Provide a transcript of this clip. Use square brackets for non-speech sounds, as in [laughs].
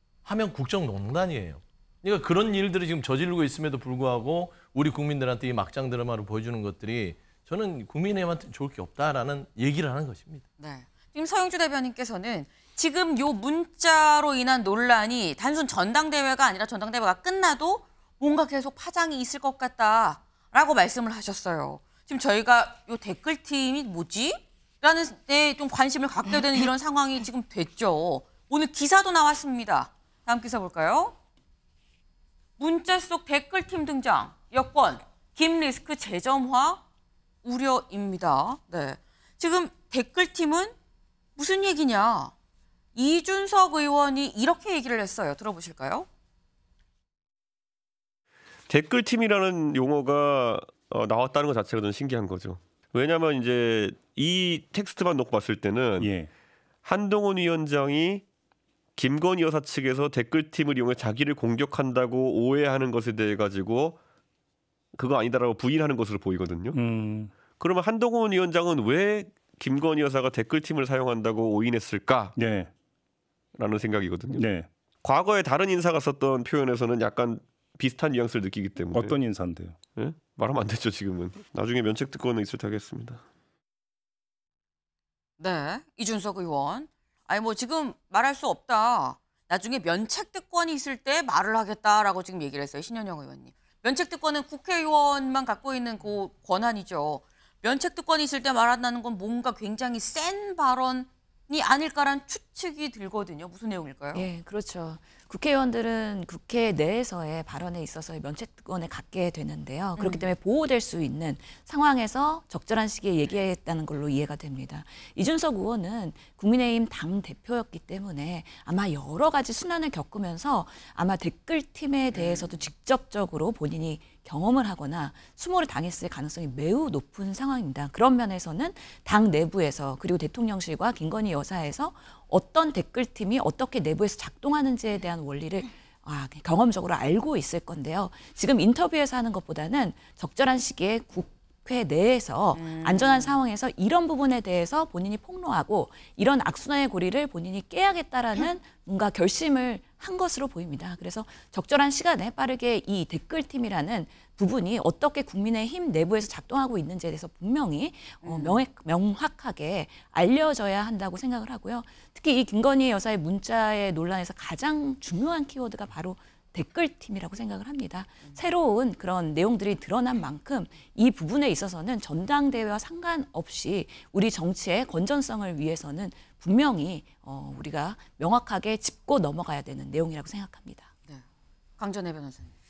하면 국정농단이에요. 그러니까 그런 일들이 지금 저지르고 있음에도 불구하고 우리 국민들한테 이 막장 드라마를 보여주는 것들이 저는 국민의힘한테 좋을 게 없다라는 얘기를 하는 것입니다. 네. 지금 서영주 대변인께서는 지금 요 문자로 인한 논란이 단순 전당대회가 아니라 전당대회가 끝나도 뭔가 계속 파장이 있을 것 같다라고 말씀을 하셨어요. 지금 저희가 요 댓글팀이 뭐지? 라는 데좀 관심을 갖게 되는 이런 상황이 지금 됐죠. 오늘 기사도 나왔습니다. 다음 기사 볼까요? 문자 속 댓글팀 등장. 여권, 김 리스크 재점화 우려입니다. 네. 지금 댓글팀은 무슨 얘기냐? 이준석 의원이 이렇게 얘기를 했어요. 들어보실까요? 댓글팀이라는 용어가 어, 나왔다는 것 자체가 좀 신기한 거죠. 왜냐하면 이제 이 텍스트만 놓고 봤을 때는 예. 한동훈 위원장이 김건희 여사 측에서 댓글팀을 이용해 자기를 공격한다고 오해하는 것에 대해 가지고 그거 아니다라고 부인하는 것으로 보이거든요. 음. 그러면 한동훈 위원장은 왜 김건희 여사가 댓글팀을 사용한다고 오인했을까라는 네. 생각이거든요. 네. 과거에 다른 인사가 썼던 표현에서는 약간 비슷한 뉘앙스를 느끼기 때문에 어떤 인사인데요? 예? 말하면 안 되죠 지금은 나중에 면책 특권은 있을 테겠습니다. 네. 이준석 의원. 아니 뭐 지금 말할 수 없다. 나중에 면책 특권이 있을 때 말을 하겠다라고 지금 얘기를 했어요. 신현영 의원님. 면책 특권은 국회의원만 갖고 있는 그 권한이죠. 면책 특권이 있을 때 말한다는 건 뭔가 굉장히 센 발언을 아닐까란 추측이 들거든요. 무슨 내용일까요? 예, 그렇죠. 국회의원들은 국회 내에서의 발언에 있어서 면책권을 갖게 되는데요. 그렇기 때문에 보호될 수 있는 상황에서 적절한 시기에 얘기했다는 걸로 이해가 됩니다. 이준석 의원은 국민의힘 당 대표였기 때문에 아마 여러 가지 순환을 겪으면서 아마 댓글팀에 대해서도 직접적으로 본인이 경험을 하거나 수모를 당했을 가능성이 매우 높은 상황입니다. 그런 면에서는 당 내부에서 그리고 대통령실과 김건희 여사에서 어떤 댓글팀이 어떻게 내부에서 작동하는지에 대한 원리를 아, 경험적으로 알고 있을 건데요. 지금 인터뷰에서 하는 것보다는 적절한 시기에 국 회 내에서 안전한 상황에서 이런 부분에 대해서 본인이 폭로하고 이런 악순환의 고리를 본인이 깨야겠다라는 [laughs] 뭔가 결심을 한 것으로 보입니다. 그래서 적절한 시간에 빠르게 이 댓글팀이라는 부분이 어떻게 국민의힘 내부에서 작동하고 있는지에 대해서 분명히 어, 명확, 명확하게 알려져야 한다고 생각을 하고요. 특히 이 김건희 여사의 문자의 논란에서 가장 중요한 키워드가 바로 댓글팀이라고 생각을 합니다. 새로운 그런 내용들이 드러난 만큼 이 부분에 있어서는 전당대회와 상관없이 우리 정치의 건전성을 위해서는 분명히 어, 우리가 명확하게 짚고 넘어가야 되는 내용이라고 생각합니다. 강전혜 변호사님.